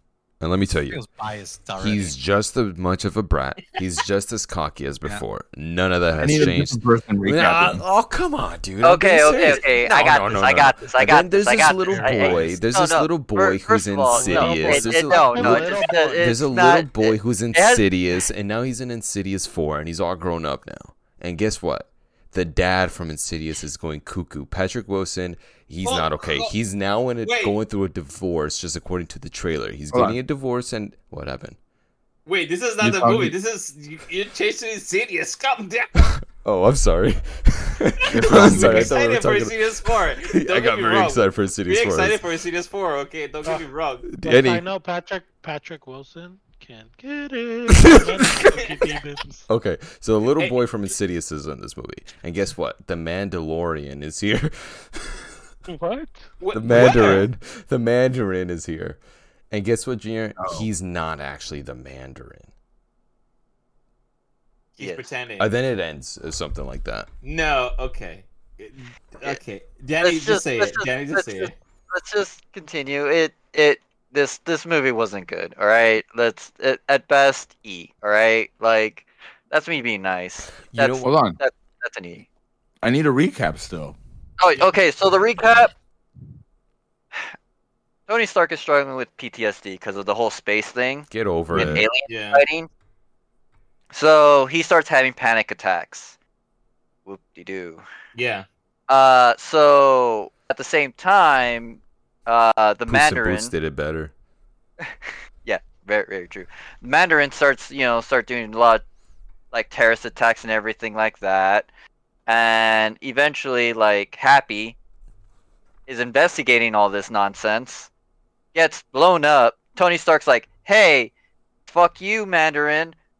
and let me tell you, Feels biased already. he's just as much of a brat. He's just as cocky as before. None of that I has need a changed. different person I mean, I- recap. it. oh come on, dude! I'm being Okay, okay, serious. okay. No, I got no, this. no, I no, got this. I And got then this. there's I this got little this. I- I- boy. There's no, this no. little boy Fir- who's first of all, No, insidious. it, insidious. There's it, a- no, no, it's, Little it's, boy. it's There's a not, little boy who's has- insidious, and now he's in Insidious 4, and he's all grown up now. And guess what? The dad from Insidious is going cuckoo. Patrick Wilson, he's Well, not okay. well, he's now in a, wait. going through a divorce, just according to the trailer. He's Hold getting a divorce, and what happened? Wait, this is not You the found movie. it. This is you, you changed to Insidious. Calm down. Oh, I'm sorry. I'm I'm sorry. I thought we were excited for talking. Insidious four. Don't I get got me very wrong. excited for Be Insidious 4. excited for Insidious four. Okay, don't get me wrong. But I Danny. know Patrick Patrick Wilson can get it. demons. Okay, so the little Hey. boy from Insidious is in this movie, and guess what? The Mandalorian is here. What? What- where? the Oh. Mandarin. The Mandarin is here. And guess what, Junior? He's not actually the Mandarin. He's Yeah. pretending. And then it ends or something like that. No, okay. It- Okay. Danny, just, just- say let's it. just- Danny, just let's say just- it. let's just continue. It it this this movie wasn't good. All right, let's it, at best E. All right, like that's me being nice. You know That's Hold on. that's an E. I need a recap still. Oh, okay. So the recap. Tony Stark is struggling with PTSD because of the whole space thing Get over with it. alien Yeah. fighting. So he starts having panic attacks. Whoop de doo. Yeah. Uh, so at the same time, uh, the Puss in Mandarin. Boots did it better. very very true. Mandarin starts you know start doing a lot like terrorist attacks and everything like that, and eventually like Happy is investigating all this nonsense, gets blown up. Tony Stark's like, "Hey, fuck you, Mandarin,